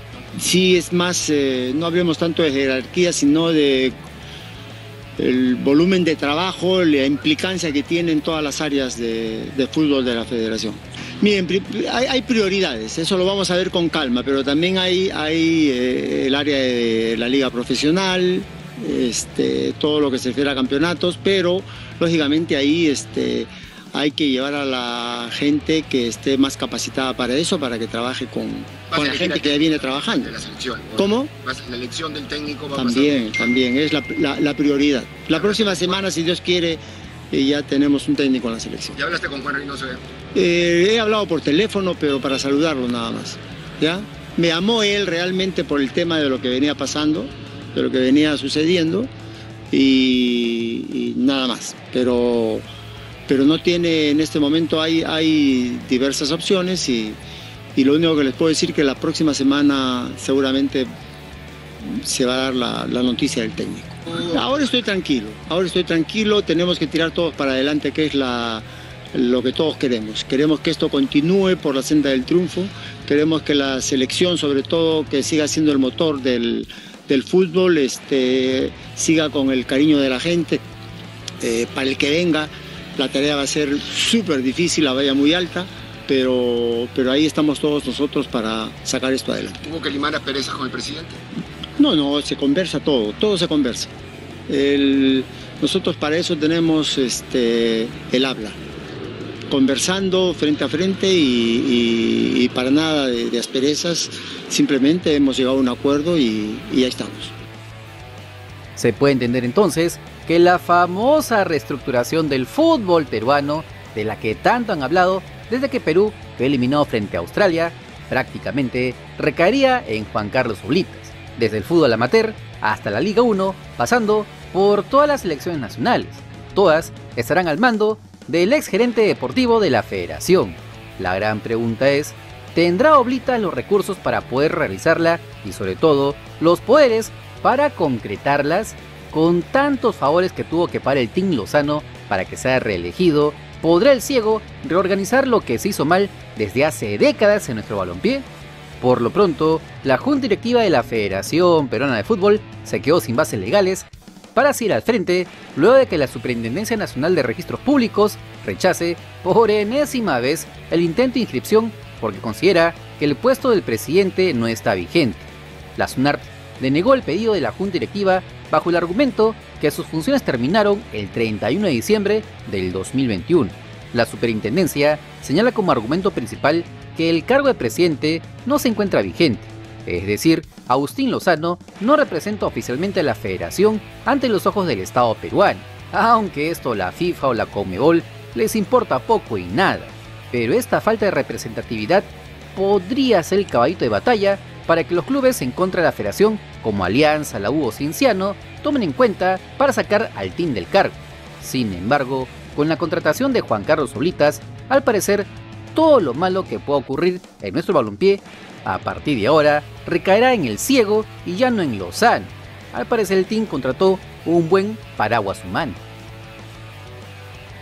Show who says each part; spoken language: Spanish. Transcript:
Speaker 1: Sí, es más, eh, no hablemos tanto de jerarquía, sino de el volumen de trabajo, la implicancia que tiene en todas las áreas de, fútbol de la federación. Miren, hay, prioridades, eso lo vamos a ver con calma, pero también hay, hay eh, el área de la liga profesional, este, todo lo que se refiere a campeonatos, pero lógicamente ahí este, hay que llevar a la gente que esté más capacitada para eso, para que trabaje con, la gente que ya viene trabajando.
Speaker 2: La selección,
Speaker 1: ¿Cómo?
Speaker 2: La elección del técnico
Speaker 1: va También, a también, es la, prioridad. La próxima semana, si Dios quiere, eh, ya tenemos un técnico en la selección.
Speaker 2: ¿Ya hablaste con Juan Reynoso?
Speaker 1: Eh, he hablado por teléfono, pero para saludarlo nada más. ¿Ya? Me amó él realmente por el tema de lo que venía pasando, de lo que venía sucediendo y nada más. Pero pero no tiene, en este momento hay, hay diversas opciones y, lo único que les puedo decir es que la próxima semana seguramente se va a dar la, noticia del técnico. Ahora estoy tranquilo, ahora estoy tranquilo, tenemos que tirar todos para adelante, que es la, lo que todos queremos. Queremos que esto continúe por la senda del triunfo, queremos que la selección, sobre todo, que siga siendo el motor del, fútbol, este, siga con el cariño de la gente, eh, para el que venga la tarea va a ser súper difícil, la valla muy alta, pero, pero ahí estamos todos nosotros para sacar esto adelante.
Speaker 2: ¿Tuvo que limar perezas con el presidente?
Speaker 1: No, no, se conversa todo, todo se conversa. nosotros para eso tenemos este, el habla, conversando frente a frente y, para nada de, asperezas, simplemente hemos llegado a un acuerdo y, y ahí estamos.
Speaker 3: Se puede entender entonces que la famosa reestructuración del fútbol peruano, de la que tanto han hablado desde que Perú fue eliminado frente a Australia, prácticamente recaería en Juan Carlos Oblitas, desde el fútbol amateur hasta la Liga 1, pasando por todas las selecciones nacionales. Todas estarán al mando del ex gerente deportivo de la federación. La gran pregunta es, ¿tendrá Oblitas los recursos para poder realizarla y sobre todo los poderes para concretarlas? Con tantos favores que tuvo que pagar el Team Lozano para que sea reelegido, ¿podrá el ciego reorganizar lo que se hizo mal desde hace décadas en nuestro balompié? Por lo pronto, la Junta Directiva de la Federación Peruana de Fútbol se quedó sin bases legales para seguir al frente luego de que la Superintendencia Nacional de Registros Públicos rechace por enésima vez el intento de inscripción porque considera que el puesto del presidente no está vigente. La SUNARP denegó el pedido de la Junta Directiva bajo el argumento que sus funciones terminaron el 31 de diciembre del 2021. La superintendencia señala como argumento principal que el cargo de presidente no se encuentra vigente, es decir, Agustín Lozano no representa oficialmente a la federación ante los ojos del Estado peruano, aunque esto la FIFA o la Comebol les importa poco y nada. Pero esta falta de representatividad podría ser el caballito de batalla para que los clubes en contra de la federación, como Alianza, la U o Cinciano, tomen en cuenta para sacar al team del cargo. Sin embargo, con la contratación de Juan Carlos Solitas, al parecer, todo lo malo que pueda ocurrir en nuestro balompié, a partir de ahora, recaerá en el ciego y ya no en Lozano. Al parecer el team contrató un buen paraguas humano.